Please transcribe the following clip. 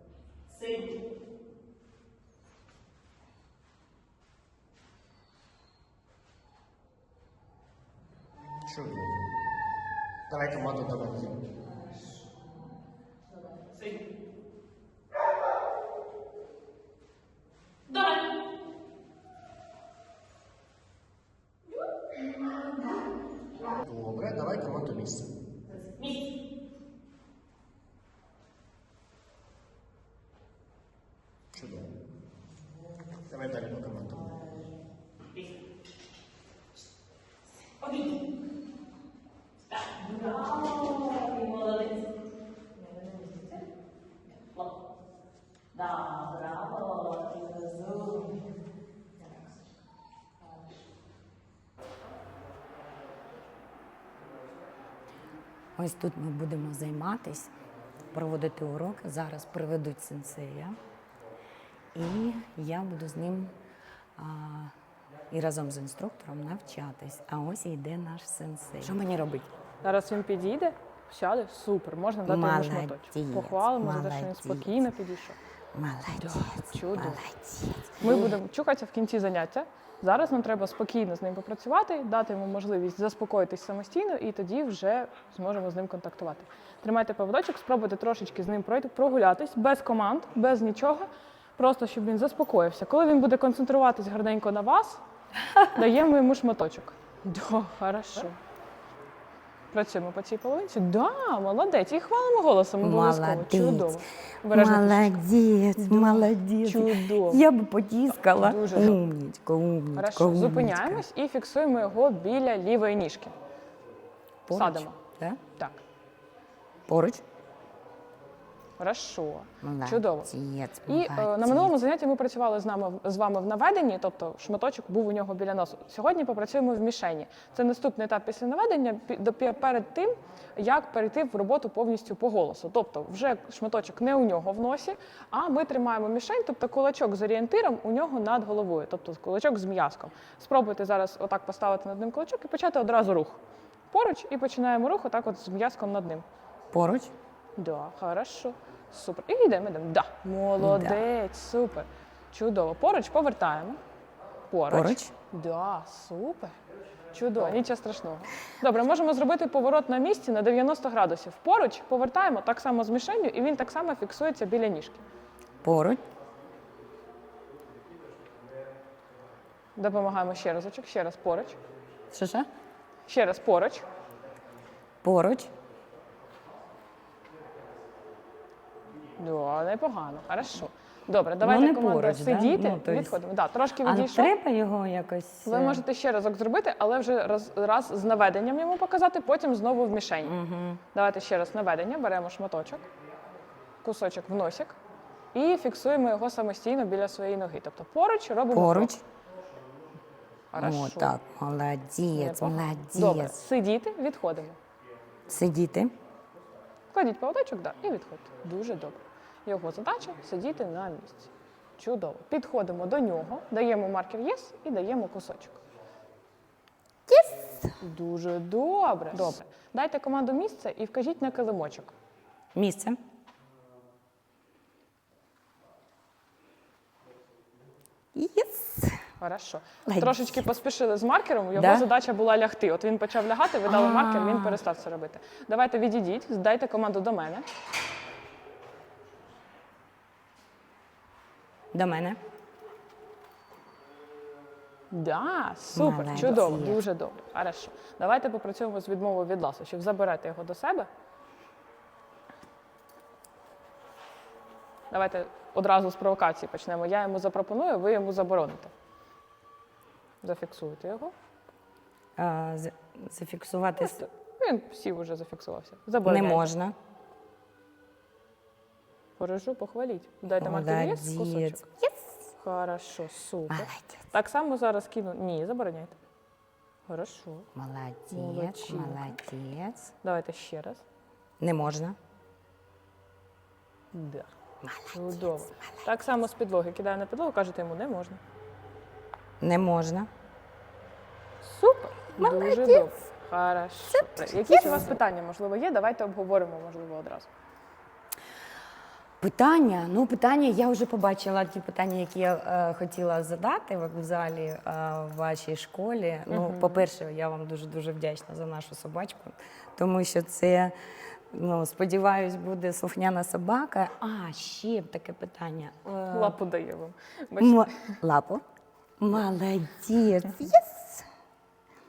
Terkait. Ось тут ми будемо займатись, проводити урок. Зараз приведуть сенсея. І я буду з ним а, і разом з інструктором навчатись. А ось і йде наш сенсей. Що мені робити? Зараз він підійде, сяде, супер, можна дати йому шматочок. Похвалимо за те, що він спокійно підійшов. Молодець, чудо. молодець. Ми будемо чухатися в кінці заняття. Зараз нам треба спокійно з ним попрацювати, дати йому можливість заспокоїтись самостійно, і тоді вже зможемо з ним контактувати. Тримайте поводочок, спробуйте трошечки з ним пройти, прогулятись без команд, без нічого, просто щоб він заспокоївся. Коли він буде концентруватись гарненько на вас, даємо йому шматочок. Да, хорошо. Працюємо по цій половинці. Да, молодець. І хвалимо голосом обов'язково. Молодець. Чудово. Молодець, молодець. Чудово. Я би потіскала. Дуже добре. Умнічка, умнічка, Хорошо, умнічка. зупиняємось і фіксуємо його біля лівої ніжки. Поруч, Садимо. Да? Так, Поруч. Хорошо. Молодець, Чудово. І е, на минулому занятті ми працювали з нами з вами в наведенні, тобто шматочок був у нього біля носу. Сьогодні попрацюємо в мішені. Це наступний етап після наведення до- перед тим, як перейти в роботу повністю по голосу. Тобто, вже шматочок не у нього в носі, а ми тримаємо мішень, тобто кулачок з орієнтиром у нього над головою, тобто кулачок з м'язком. Спробуйте зараз отак поставити над ним кулачок і почати одразу рух. Поруч і починаємо рух отак от з м'язком над ним. Поруч. Да, хорошо. Супер. І йдемо, йдемо. Да. Молодець, супер. Чудово. Поруч повертаємо. Поруч. Поруч. Да, супер. Чудово, нічого страшного. Добре, можемо зробити поворот на місці на 90 градусів. Поруч повертаємо так само з мішенью, і він так само фіксується біля ніжки. Поруч. Допомагаємо ще разочок, ще раз поруч. Що що? Ще раз поруч. Поруч. Да, непогано, хорошо. Добре, давайте Ну, не команда поруч, да? сидіти, Ну, то есть- відходимо. Да, трошки А відійшов. треба його якось. Ви е, можете ще разок зробити, але вже раз, раз з наведенням йому показати, потім знову в мішень. Мгм. Давайте ще раз наведення, беремо шматочок, кусочок в носик і фіксуємо його самостійно біля своєї ноги. Тобто поруч робимо Поруч. крок. Хорошо. О, так, молодець, Непогано. молодець. Добре, сидіти, відходимо. Сидіти. Кладіть поводочок да, і відходьте. Дуже добре. Його задача сидіти на місці. Чудово. Підходимо до нього, даємо маркер єс і даємо кусочок. Yes! Дуже добре. Добре. Дайте команду місце і вкажіть на килимочок. Місце. Єс. Хорошо. Трошечки поспішили з маркером, його Да? задача була лягти. От він почав лягати, ви дали А. маркер, він перестав це робити. Давайте відійдіть, здайте команду до мене. До мене. Да, супер, Молодець. чудово, дуже добре. Хорошо. Давайте попрацюємо з відмовою від ласощів. Заберете його до себе. Давайте одразу з провокації почнемо. Я йому запропоную, ви йому забороните. Зафіксуйте його. А, з- зафіксувати с- Він сів уже зафіксувався. не можна. Порежу, похваліть. Дайте маркер є кусочок. Єс. Хорошо, супер. Молодець. Так само зараз кину. Ні, забороняйте. Хорошо. Молодець, Молодчинка. молодець. Давайте ще раз. Не можна. Да. Чудово. Так само з підлоги кидаю на підлогу, кажете йому не можна. Не можна. Супер. Дуже добре. Хорошо. Якісь у вас питання, можливо, є? Давайте обговоримо, можливо, одразу. Питання. Ну, питання, я вже побачила ті питання, які я е, хотіла задати в залі е, в вашій школі. Ну, по-перше, я вам дуже дуже вдячна за нашу собачку, тому що це, ну, сподіваюсь, буде слухняна собака. А, ще таке питання. Е, Лапу дає вам. Бачите? м- лапу. Молодець. Єс!